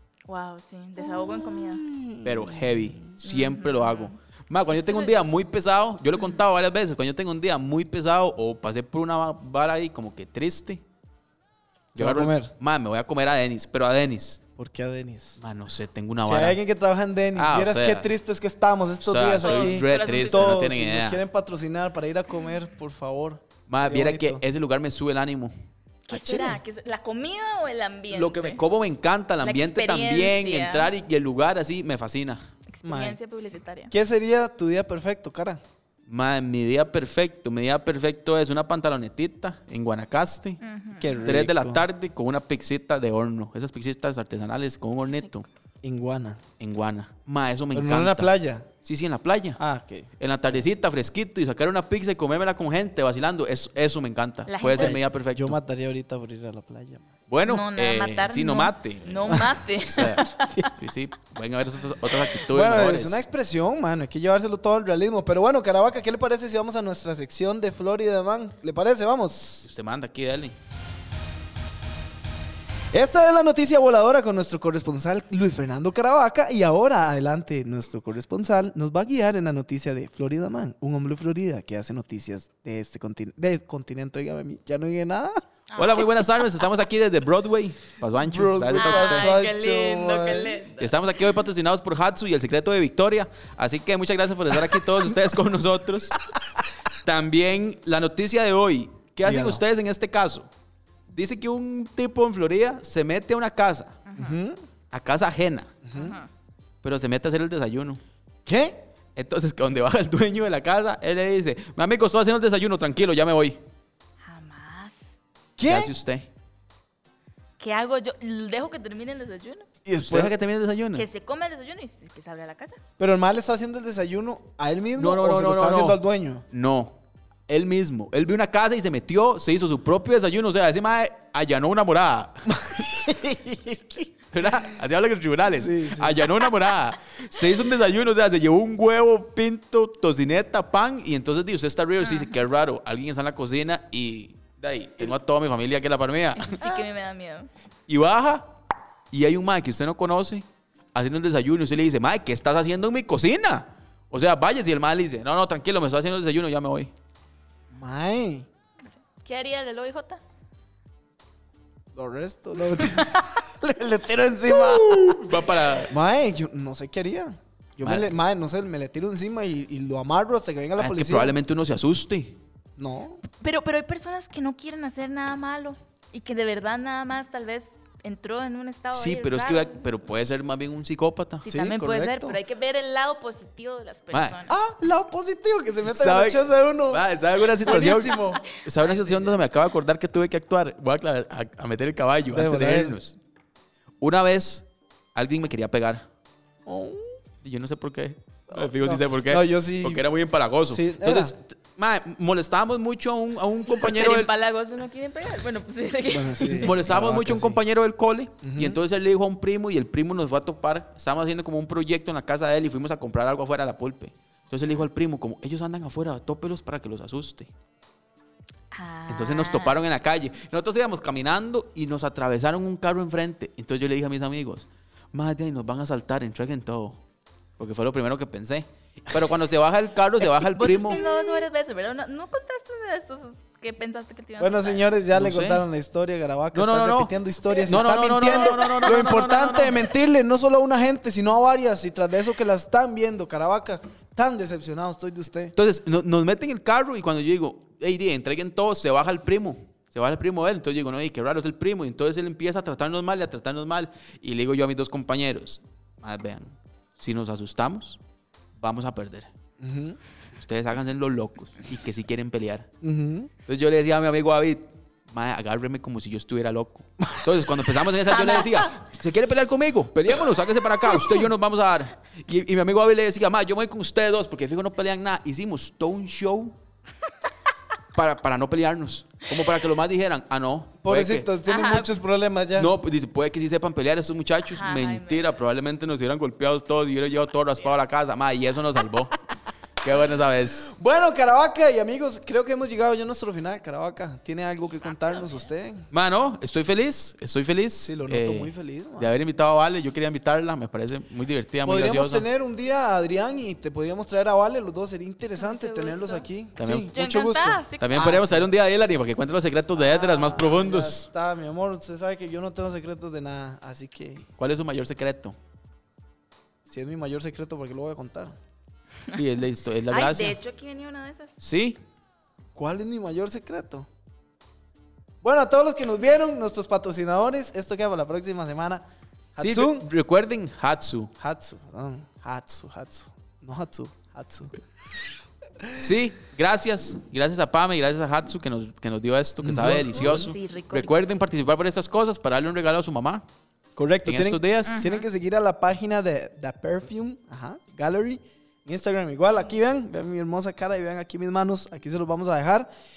Wow, sí, desahogo en comida. Mm. Pero heavy. Siempre lo hago. Ma, cuando yo tengo un día muy pesado, yo lo he contado varias veces, cuando yo tengo un día muy pesado o pasé por una va- vara ahí como que triste. ¿Se va a agarro- comer? Ma, me voy a comer a Denis, pero a Denis. ¿Por qué a Denis? Ma, no sé, tengo una si vara. hay alguien que trabaja en Denis, Ah, o vieras sea. qué tristes que estamos estos o sea, días soy aquí. re Todos triste, no Todos, tienen si nos idea. quieren patrocinar para ir a comer, por favor. Ma, Sería viera que bonito. ese lugar me sube el ánimo. ¿Qué Ah, será? chile. ¿Qué es- ¿La comida o el ambiente? Lo que me como me encanta, el La ambiente también, experiencia. entrar y, y el lugar así me fascina. Experiencia publicitaria. ¿Qué sería tu día perfecto, cara? Ma, mi día perfecto, mi día perfecto es una pantalonetita en Guanacaste. Qué 3 de la rico. tarde con una pixita de horno. Esas pixitas artesanales con un horneto Iguana. en Guana. Ma, eso me Pero encanta. no en la playa. Sí, sí, en la playa. Ah, ok. En la tardecita, fresquito, y sacar una pizza y comérmela con gente vacilando. Eso, eso me encanta. La Puede gente- ser mi día perfecto. Yo mataría ahorita por ir a la playa. man. bueno, no, nada, eh, matar. sí, no, mate. No O mate. sea, sí, sí, van a ver otras, otras actitudes Bueno, mejores. es una expresión, mano. Hay que llevárselo todo al realismo. Pero bueno, Caravaca, ¿qué le parece si vamos a nuestra sección de Florida Man? ¿Le parece? Vamos. Usted manda aquí, dale. Esta es la noticia voladora con nuestro corresponsal Luis Fernando Caravaca. Y ahora, adelante, nuestro corresponsal nos va a guiar en la noticia de Florida Man, un hombre de Florida que hace noticias de este continente. Del continente, oígame a mí. Ya no dije nada. Ah. Hola, muy buenas tardes. Estamos aquí desde Broadway, Paso Ancho. Broadway. ¿Sabe? Ay, qué Sancho, lindo, qué man. lindo. Estamos aquí hoy patrocinados por Hatsu y el secreto de Victoria. Así que muchas gracias por estar aquí todos ustedes con nosotros. También la noticia de hoy. ¿Qué hacen Dígalo. ustedes en este caso? Dice que un tipo en Florida se mete a una casa, Ujú. a casa ajena, Ajá. pero se mete a hacer el desayuno. ¿Qué? Entonces, que donde baja el dueño de la casa, él le dice, mami, costó haciendo el desayuno, tranquilo, ya me voy. Jamás. ¿Qué ¿Qué? hace usted? ¿Qué hago yo? ¿Dejo que termine el desayuno? Y ¿Usted después- Pues deja que termine el desayuno? Que se come el desayuno y que salga a la casa. Pero el mal le está haciendo el desayuno a él mismo No, no, o no, se no, lo está no, haciendo no. al dueño. No, él mismo. Él vio una casa y se metió, se hizo su propio desayuno. O sea, ese mae allanó una morada. ¿Verdad? Así hablan los tribunales. Sí, sí. Allanó una morada. Se hizo un desayuno, o sea, se llevó un huevo, pinto, tocineta, pan. Y entonces dice, usted está arriba y usted Ah. dice, qué raro, alguien está en la cocina y de ahí, tengo a toda mi familia aquí en la palmea. Eso sí que a mí me da miedo. Y baja y hay un mae que usted no conoce haciendo el desayuno. Y usted le dice, mae, ¿qué estás haciendo en mi cocina? O sea, vaya, si el mae le dice, no, no, tranquilo, me estoy haciendo el desayuno, ya me voy. Mae. ¿Qué haría el OIJ? Lo resto. lo- le, le tiro encima. Va para. Mae, yo no sé qué haría. Yo me Mae. le, mae, no sé, me le tiro encima y, y lo amarro hasta que venga la Ah, es que policía. probablemente uno se asuste. No. Pero, pero hay personas que no quieren hacer nada malo y que de verdad nada más tal vez entró en un estado Sí, ahí pero es que Oh, raro. vea- pero puede ser más bien un psicópata. Sí, Sí, también puede ser, correcto. pero hay que ver el lado positivo de las Mae. personas. Ah, lado positivo que se mete en la ¿Sabe? choza de uno. Ah, ¿Sabe alguna situación? Buenísimo. ¿Sabe una situación donde me acabo de acordar que tuve que actuar? Voy a, aclarar- a- a meter el caballo Debo, antes de debo. irnos. Una vez alguien me quería pegar. Y yo no sé por qué. Me fijo Oh. no. si sé por qué. No, yo sí. Porque era muy empalagoso. Sí, era. Entonces, t- mae, molestábamos mucho a un, a un Por compañero. ser del- empalagos no quieren pegar. Bueno, pues sí, sí. Bueno, sí, Molestábamos Caravaca, mucho a un sí. compañero del cole y entonces él le dijo a un primo y el primo nos fue a topar. Estábamos haciendo como un proyecto en la casa de él y fuimos a comprar algo afuera a la pulpe. Entonces él dijo al primo, como ellos andan afuera, tópelos para que los asuste. Entonces nos Ah. toparon en la calle. Nosotros íbamos caminando y nos atravesaron un carro enfrente. Entonces yo le dije a mis amigos, madre, nos van a saltar, entreguen todo. Porque fue lo primero que pensé. Pero cuando se baja el carro, se baja el Vos primo. has pensado eso varias veces, ¿verdad? No, no contaste de estos qué pensaste que te iban a Bueno, aceptar? señores, ya No le sé. contaron la historia. Garabaca No, no, está no, no. repitiendo historias. y No, no, está no, no, no, mintiendo. no, no, no, no, Lo no, no, no, importante no. es mentirle, no solo a una gente, sino a varias. Y tras de eso que la están viendo, Caravaca, tan decepcionado estoy de usted. Entonces, no- nos meten el carro y cuando yo digo, hey, di, entreguen todo, se baja el primo. Se baja el primo de él. Entonces yo digo, no, y qué raro es el primo. Y entonces él empieza a tratarnos mal y a tratarnos mal. Y le digo yo a mis dos compañeros, "Más vean, si nos asustamos, vamos a perder. Ujú, Ustedes háganse los locos y que si quieren pelear. ujú. Entonces yo le decía a mi amigo David, "Mae, agárreme como si yo estuviera loco. Entonces cuando empezamos en esa, yo le decía, ¿se quiere pelear conmigo? Peleémonos, sáquese para acá, usted y yo nos vamos a dar. Y, y mi amigo David le decía, ma, yo me voy con ustedes dos porque fijo no pelean nada. Hicimos todo un show para, para no pelearnos, como para que los más dijeran, ah, no. puede que- Pobrecitos, tienen Ajá. muchos problemas ya. No, pues, dice, puede que sí sepan pelear estos muchachos. Ajá, Jaime. Mentira, probablemente nos hubieran golpeado todos y hubiera llevado todo raspado a la casa. Ma, y eso nos salvó. Qué bueno esa vez. Bueno, Caravaca y amigos, creo que hemos llegado ya a nuestro final. Caravaca, ¿tiene algo que contarnos usted? Mano, estoy feliz, estoy feliz. Eh, Sí, lo noto muy feliz, man. De haber invitado a Vale, yo quería invitarla, me parece muy divertida, muy Podríamos graciosa. tener un día a Adrián y te podríamos traer a Vale, los dos. Sería interesante Mucho tenerlos gusto. aquí. También- Sí, Yo mucho gusto. encantada, sí. También Ah, podríamos sí. Ah, traer un día a Hillary para que cuente los secretos de Edras más Ya profundos. está, mi amor. Usted sabe que yo no tengo secretos de nada. Así que, ¿Cuál es su mayor secreto? si es mi mayor secreto, ¿por qué lo voy a contar? Y es la, histo- es la Ay, gracia. de hecho, aquí venía una de esas. Sí, ¿Cuál es mi mayor secreto? Bueno, a todos los que nos vieron, nuestros patrocinadores, esto queda para la próxima semana. sí, Hatsu. re- recuerden Hatsu. Hatsu, perdón. Hatsu, Hatsu. No Hatsu, Hatsu. Sí, gracias. Gracias a Pame y gracias a Hatsu que nos, que nos dio esto, que sabe delicioso. Sí, rico, rico. Recuerden participar por estas cosas para darle un regalo a su mamá. Correcto. En tienen, estos días. Tienen que seguir a la página de The Perfume ajá, Gallery. En Instagram igual, aquí vean, vean mi hermosa cara y vean aquí mis manos, aquí se los vamos a dejar.